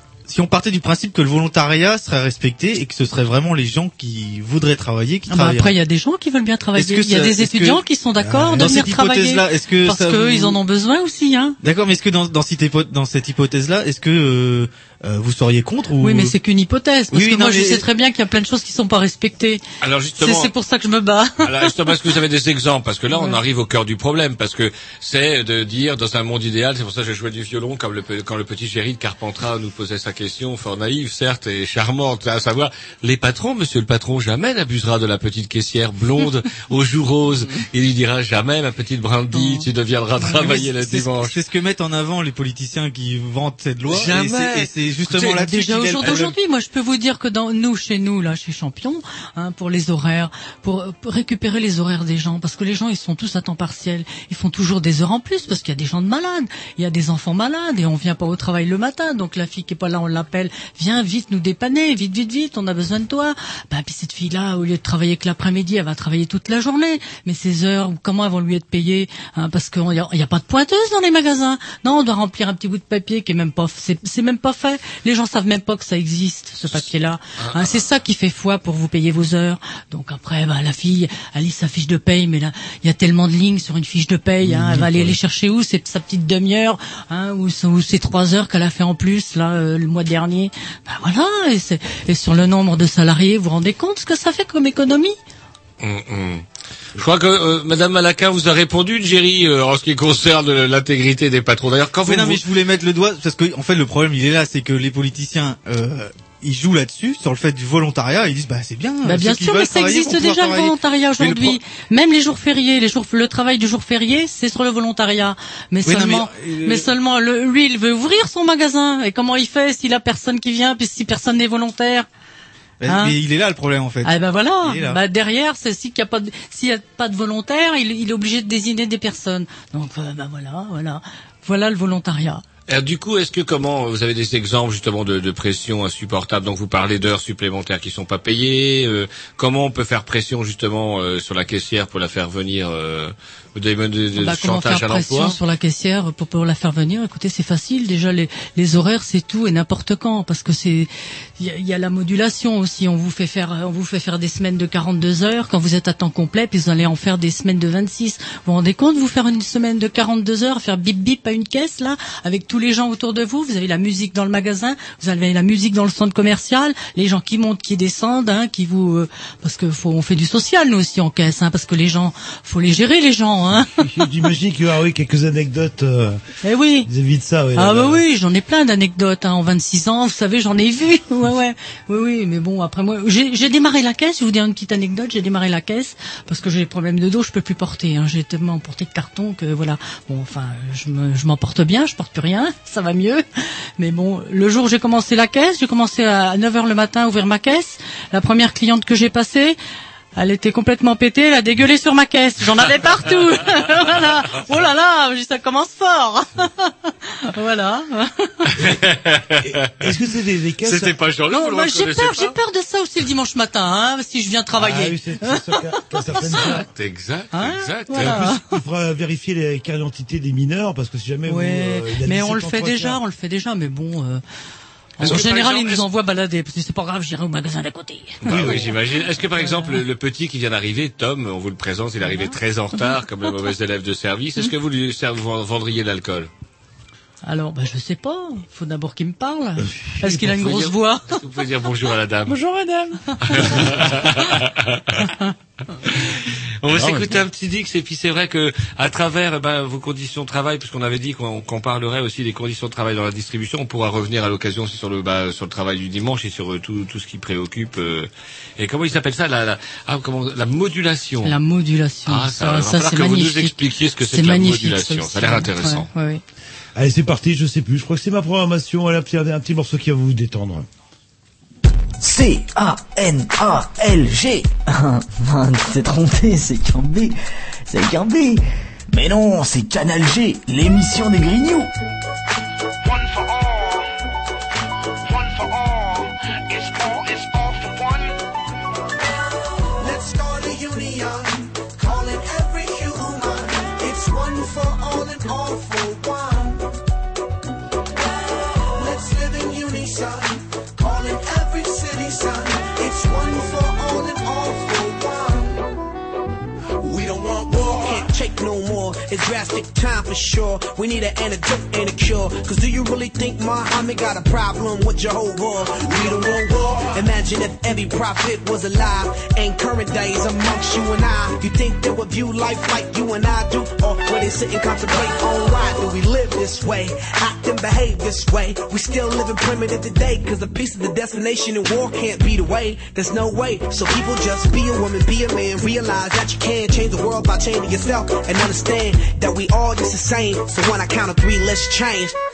si on partait du principe que le volontariat serait respecté et que ce serait vraiment les gens qui voudraient travailler qui Ah bah après, il y a des gens qui veulent bien travailler. Il y a ça- des que- étudiants qui sont d'accord Ah, de venir travailler. est-ce que parce ça que vous- ils en ont besoin aussi, hein. D'accord, mais est-ce que dans, dans cette hypothèse-là, est-ce que euh, euh, vous seriez contre ou Oui, mais c'est qu'une hypothèse. Parce Oui, que oui, moi, je sais très bien qu'il y a plein de choses qui sont pas respectées. Alors C'est justement, c'est pour ça que je me bats. Alors justement, est-ce que vous avez des exemples? Parce que là, on Ouais. arrive au cœur du problème, parce que c'est de dire dans un monde idéal, c'est pour ça que j'ai joué du violon, comme le, quand le petit chéri de Carpentras nous posait sa question, fort naïve, certes, et charmante, à savoir, les patrons, monsieur le patron, jamais n'abusera de la petite caissière blonde aux joues roses. Il lui dira jamais, ma petite Brandy, tu deviendras travailler le dimanche. C'est ce que mettent en avant les politiciens qui vantent cette loi. Jamais. Et justement Écoutez, déjà au jour d'aujourd'hui, moi je peux vous dire que dans nous, chez nous, là, chez Champion, hein, pour les horaires, pour, pour récupérer les horaires des gens, parce que les gens ils sont tous à temps partiel, ils font toujours des heures en plus parce qu'il y a des gens de malades, il y a des enfants malades et on vient pas au travail le matin, donc la fille qui est pas là, on l'appelle, viens vite nous dépanner, vite vite vite, on a besoin de toi. Bah puis cette fille là, au lieu de travailler que l'après-midi, elle va travailler toute la journée, mais ces heures, comment elles vont lui être payées hein, Parce qu'il y a, a pas de pointeuse dans les magasins. Non, on doit remplir un petit bout de papier qui est même pas, c'est même pas fait. Les gens savent même pas que ça existe ce papier-là. Hein, c'est ça qui fait foi pour vous payer vos heures. Donc après, bah, la fille, elle lit sa fiche de paye, mais là, il y a tellement de lignes sur une fiche de paye. Hein, elle va aller les chercher où? C'est sa petite demi-heure, hein, ou, ou ces trois heures qu'elle a fait en plus là euh, le mois dernier. Bah voilà. Et, et sur le nombre de salariés, vous vous rendez compte ce que ça fait comme économie? Hum, hum. Je crois que euh, Madame Malaka vous a répondu, Jerry, euh, en ce qui concerne euh, l'intégrité des patrons. D'ailleurs, quand vous, Oui, non, mais je voulais mettre le doigt parce que en fait le problème il est là, c'est que les politiciens euh, ils jouent là-dessus sur le fait du volontariat. Ils disent bah c'est bien. Bah, bien sûr, mais ça existe déjà le volontariat Mais le aujourd'hui. Même les jours fériés, les jours, le travail du jour férié, c'est sur le volontariat. Mais Oui, seulement, mais, mais, euh, seulement, le- lui, il veut ouvrir son magasin. Et comment il fait s'il a personne qui vient, puis si personne n'est volontaire? Mais, Hein mais il est là le problème en fait. Ah ben voilà. Bah derrière, c'est s'il n'y a pas de, s'il y a pas de volontaire, il, il est obligé de désigner des personnes. Donc euh, bah voilà, voilà, voilà le volontariat. Alors, du coup, est-ce que comment vous avez des exemples justement de, de pression insupportable Donc vous parlez d'heures supplémentaires qui sont pas payées. euh, comment on peut faire pression justement euh, sur la caissière pour la faire venir Des de, de, Bah, comment faire à pression sur la caissière pour, pour la faire venir Écoutez, c'est facile. Déjà, les, les horaires, c'est tout et n'importe quand, parce que c'est il y y a la modulation aussi. On vous fait faire on vous fait faire des semaines de 42 heures quand vous êtes à temps complet, puis vous allez en faire des semaines de 26. Vous vous rendez compte Vous faire une semaine de 42 heures, faire bip bip à une caisse là, avec tous les gens autour de vous. Vous avez la musique dans le magasin, vous avez la musique dans le centre commercial, les gens qui montent, qui descendent, hein, qui vous euh, parce que faut on fait du social nous aussi en caisse, hein, parce que les gens faut les gérer les gens. Hein. J'imagine qu'il y aura oui, quelques anecdotes euh, Eh oui. vis-à-vis de ça. oui, Ah bah oui, j'en ai plein d'anecdotes. Hein. En 26 ans, vous savez, j'en ai vu. Ouais, ouais, oui, oui. Mais bon, après moi, j'ai démarré la caisse. Je vais vous dire une petite anecdote. J'ai démarré la caisse parce que j'ai des problèmes de dos. Je peux plus porter. Hein. J'ai tellement porté de carton que voilà. Bon, enfin, je me, je m'en porte bien. Je porte plus rien. Ça va mieux. Mais bon, le jour où j'ai commencé la caisse, j'ai commencé à 9 heures le matin à ouvrir ma caisse. La première cliente que j'ai passée. Elle était complètement pétée, elle a dégueulé sur ma caisse. J'en avais partout. voilà. Oh là là, ça commence fort. voilà. Est-ce que c'est des, des caisses C'était pas Non, moi, j'ai peur, j'ai peur de ça aussi le dimanche matin, hein, si je viens travailler. Ah oui, c'est. Exact, exact, Hein exact. Voilà. en plus, il faudra vérifier les cartes d'identité des mineurs parce que si jamais vous, euh, il y a mais 17 on le fait déjà, on le fait déjà, mais bon. Euh, en que, général, exemple, ils nous envoient balader, parce que c'est pas grave, j'irai au magasin d'à côté. Oui, oui, j'imagine. Est-ce que par exemple le, le petit qui vient d'arriver, Tom, on vous le présente, il est arrivé très en retard, comme le mauvais élève de service. Est-ce que vous lui vendriez de l'alcool? Alors, bah, je sais pas. Il faut d'abord qu'il me parle. Est-ce qu'il a une grosse dire- voix? Est-ce que vous pouvez dire bonjour à la dame Bonjour, madame. On va mais s'écouter un petit Dix et puis c'est vrai que à travers eh ben, vos conditions de travail, puisqu'on avait dit qu'on qu'on parlerait aussi des conditions de travail dans la distribution, on pourra revenir à l'occasion aussi sur le bah, sur le travail du dimanche et sur euh, tout tout ce qui préoccupe. euh, et comment il s'appelle ça la la, ah, comment, la modulation. La modulation. Ah, ça, ça, falloir c'est que vous nous magnifique. expliquiez ce que c'est la magnifique, modulation. ça Ça a l'air intéressant. Ouais, ouais, ouais. Allez, c'est parti, je sais plus. Je crois que c'est ma programmation. Allez, un petit, un petit morceau qui va vous détendre. C-A-N-A-L-G. T'es trompé, c'est qu'un B. C'est qu'un B. Mais non, c'est Canal G, l'émission des Grignoux. Drastic time for sure. We need an antidote and a cure. Cause do you really think Muhammad got a problem with Jehovah? We don't want war. Imagine if every prophet was alive. And current days amongst you and I. You think they would view life like you and I do? Or would they sit and contemplate on why do we live this way? Act and behave this way. We still living primitive today. Cause the peace of the destination and war can't be the way. There's no way. So people just be a woman, be a man. Realize that you can change the world by changing yourself. And understand that we all just the same. So when I count to three, let's change.